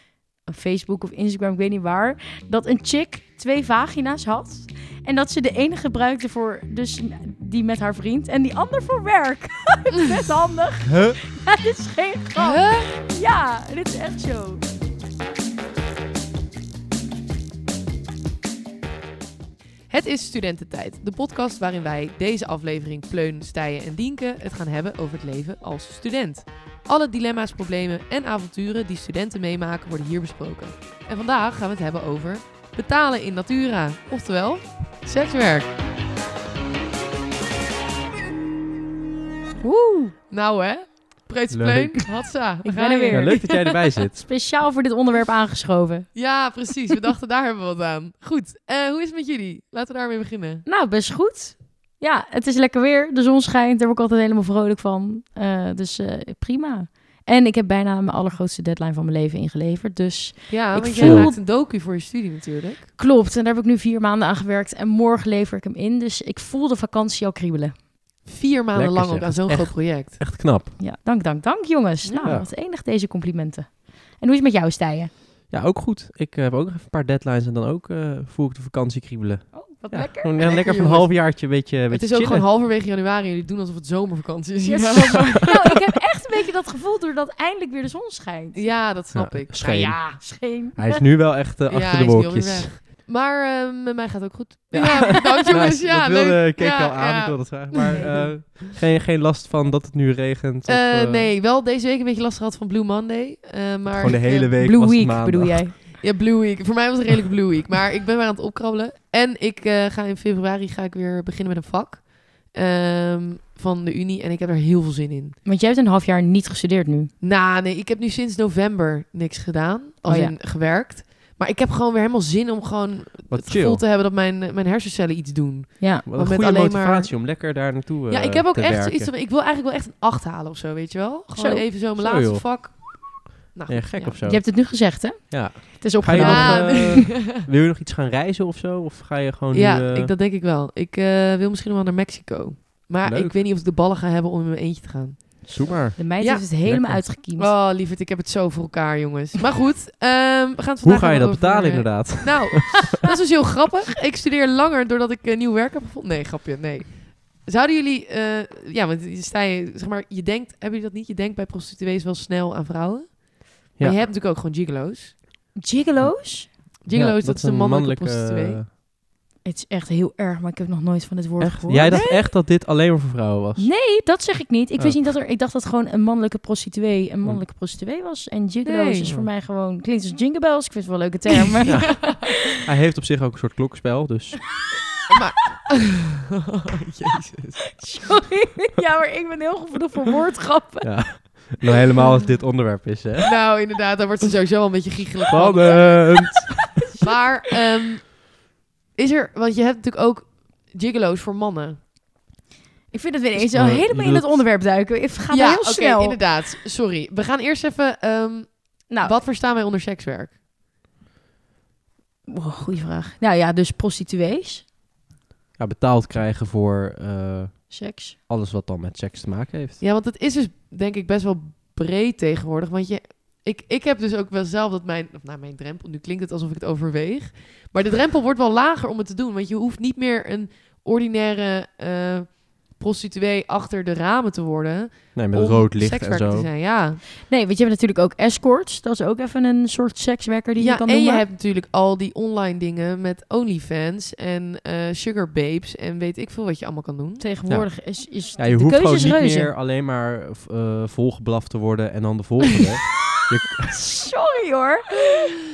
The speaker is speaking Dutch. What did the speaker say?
Facebook of Instagram, ik weet niet waar, dat een chick twee vagina's had. En dat ze de ene gebruikte voor, dus die met haar vriend, en die ander voor werk. Best handig. Huh? Ja, dit is geen grap. Huh? Ja, dit is echt zo. Het is Studententijd, de podcast waarin wij deze aflevering Pleun, Stijen en Dienke het gaan hebben over het leven als student. Alle dilemma's, problemen en avonturen die studenten meemaken worden hier besproken. En vandaag gaan we het hebben over betalen in natura, oftewel sekswerk. Woe, Nou hè, Preutse Leuk. Pleun, hatsa, daar Ik ga ben je er weer. Ja, leuk dat jij erbij zit. speciaal voor dit onderwerp aangeschoven. Ja, precies. We dachten, daar hebben we wat aan. Goed, eh, hoe is het met jullie? Laten we daarmee beginnen. Nou, best goed. Ja, het is lekker weer. De zon schijnt. Daar word ik altijd helemaal vrolijk van. Eh, dus eh, prima. En ik heb bijna mijn allergrootste deadline van mijn leven ingeleverd. Dus Ja, Ik want voel- jij maakt een docu voor je studie natuurlijk. klopt. En daar heb ik nu vier maanden aan gewerkt. En morgen lever ik hem in. Dus ik voel de vakantie al kriebelen. Vier maanden Lekker lang zeg. ook aan zo'n Echt. groot project. Echt knap. Ja, dank, dank, dank jongens. Nou, Ja. wat enig deze complimenten. En hoe is het met jou, Stijen? Ja, ook goed. Ik eh, heb ook nog even een paar deadlines en dan ook eh, voel ik de vakantie kriebelen. Oh, wat Ja, lekker. Gewoon, ja, lekker van een jongens. halfjaartje, weet je, Het weet je is ook gewoon chillen. halverwege januari. Jullie doen alsof het zomervakantie is. Yes. Ja, maar- nou, ik heb echt een beetje dat gevoel doordat eindelijk weer de zon schijnt. ja, dat snap Ja, ik. scheen. Nou ja, Scheen. Hij is nu wel echt eh, Ja, achter hij de is nu alweer wolkjes. weg. Maar eh, met mij gaat het ook goed. Ja. Ja, bedankt Nice, jongens. Ja, dat wilde leuk. Keek Ja, al aan, ja. ik wilde dat vragen. Maar eh, geen, geen last van dat het nu regent? of, Eh, eh, nee, wel deze week een beetje last gehad van Blue Monday. eh, maar Gewoon de ik, hele eh, week Blue was het Week maandag. bedoel jij. Ja, Blue Week. Voor mij was het een redelijk Blue Week. Maar ik ben weer aan het opkrabbelen. En ik eh, ga in februari ga ik weer beginnen met een vak ehm, van de Unie. En ik heb er heel veel zin in. Want jij hebt een half jaar niet gestudeerd nu. Nou, nee, ik heb nu sinds november niks gedaan. Als Oh ja. in gewerkt. Maar ik heb gewoon weer helemaal zin om gewoon Wat het chill. gevoel te hebben dat mijn, mijn hersencellen iets doen. Ja. Wat want met een goede alleen maar- motivatie om lekker daar naartoe eh, ja, ik heb ook te echt werken. zoiets van, ik wil eigenlijk wel echt een acht halen of zo, weet je wel? Gewoon Zo. even zo mijn Zo, laatste joh. vak. Nou, Ja, goed, gek ja. of zo. Je hebt het nu gezegd, hè? Ja. Het is Ga je opgenomen. Ja. nog, eh, wil je nog iets gaan reizen of zo? Of ga je gewoon ja, nu, eh, ik, dat denk ik wel. Ik eh, wil misschien wel naar Mexico. Maar Leuk. ik weet niet of ik de ballen ga hebben om in mijn eentje te gaan. Zoek maar. De meid Ja. heeft het helemaal Lekker. uitgekiemd. Oh, lieverd, ik heb het zo voor elkaar, jongens. Maar goed, ehm, we gaan het vandaag Hoe ga hebben je dat over, betalen eh, inderdaad? Nou, dat is dus heel grappig. Ik studeer langer doordat ik eh, nieuw werk heb gevonden. Nee, grapje, nee. Zouden jullie, eh, ja, want je sta je, zeg maar, je denkt, hebben jullie dat niet? Je denkt bij prostituees wel snel aan vrouwen. Ja. Maar je hebt natuurlijk ook gewoon gigolo's. Gigolo's? Gigolo's, Ja, dat, is een mannelijke, prostituee. Het is echt heel erg, maar ik heb nog nooit van dit woord Echt? gehoord. Jij dacht echt dat dit alleen maar voor vrouwen was? Nee, dat zeg ik niet. Ik wist Oh. Hm. niet dat er... Ik dacht dat gewoon een mannelijke prostituee een mannelijke prostituee was. En gigolo's Nee. is voor mij gewoon... Klinkt als jingle bells. Ik vind het wel een leuke term. maar- Ja. Hij heeft op zich ook een soort klokspel, dus... Jezus. Sorry. Ja, maar ik ben heel gevoelig voor woordgrappen. Ja. Nou, helemaal als dit onderwerp is, hè? Nou, inderdaad, daar wordt ze sowieso wel een beetje giechelig van. Spannend! Maar ehm, is er, want je hebt natuurlijk ook gigolo's voor mannen. Ik vind het weer eens Eh, al je helemaal in het bedoelt- onderwerp duiken. Ik ga ja, maar heel oké, snel. inderdaad. Sorry. We gaan eerst even, ehm, Nou, wat verstaan wij onder sekswerk? wow, Oh, goeie vraag. Nou ja, dus prostituees. Ja, betaald krijgen voor eh, Seks. alles wat dan met seks te maken heeft. Ja, want het is dus denk ik best wel breed tegenwoordig. Want je, ik, ik heb dus ook wel zelf dat mijn, of nou mijn drempel, nu klinkt het alsof ik het overweeg. Maar de drempel wordt wel lager om het te doen. Want je hoeft niet meer een ordinaire eh, prostituee achter de ramen te worden. Nee, met om rood licht en sekswerker te zo. zijn, ja. Nee, want je hebt natuurlijk ook escorts. Dat is ook even een soort sekswerker die ja, je kan en noemen. je hebt natuurlijk al die online dingen met OnlyFans en eh Sugar Babes en weet ik veel wat je allemaal kan doen. Tegenwoordig is, is Ja, je de hoeft keuze gewoon is niet reuze. meer alleen maar eh volgeblaft te worden en dan de volgende. Sorry hoor.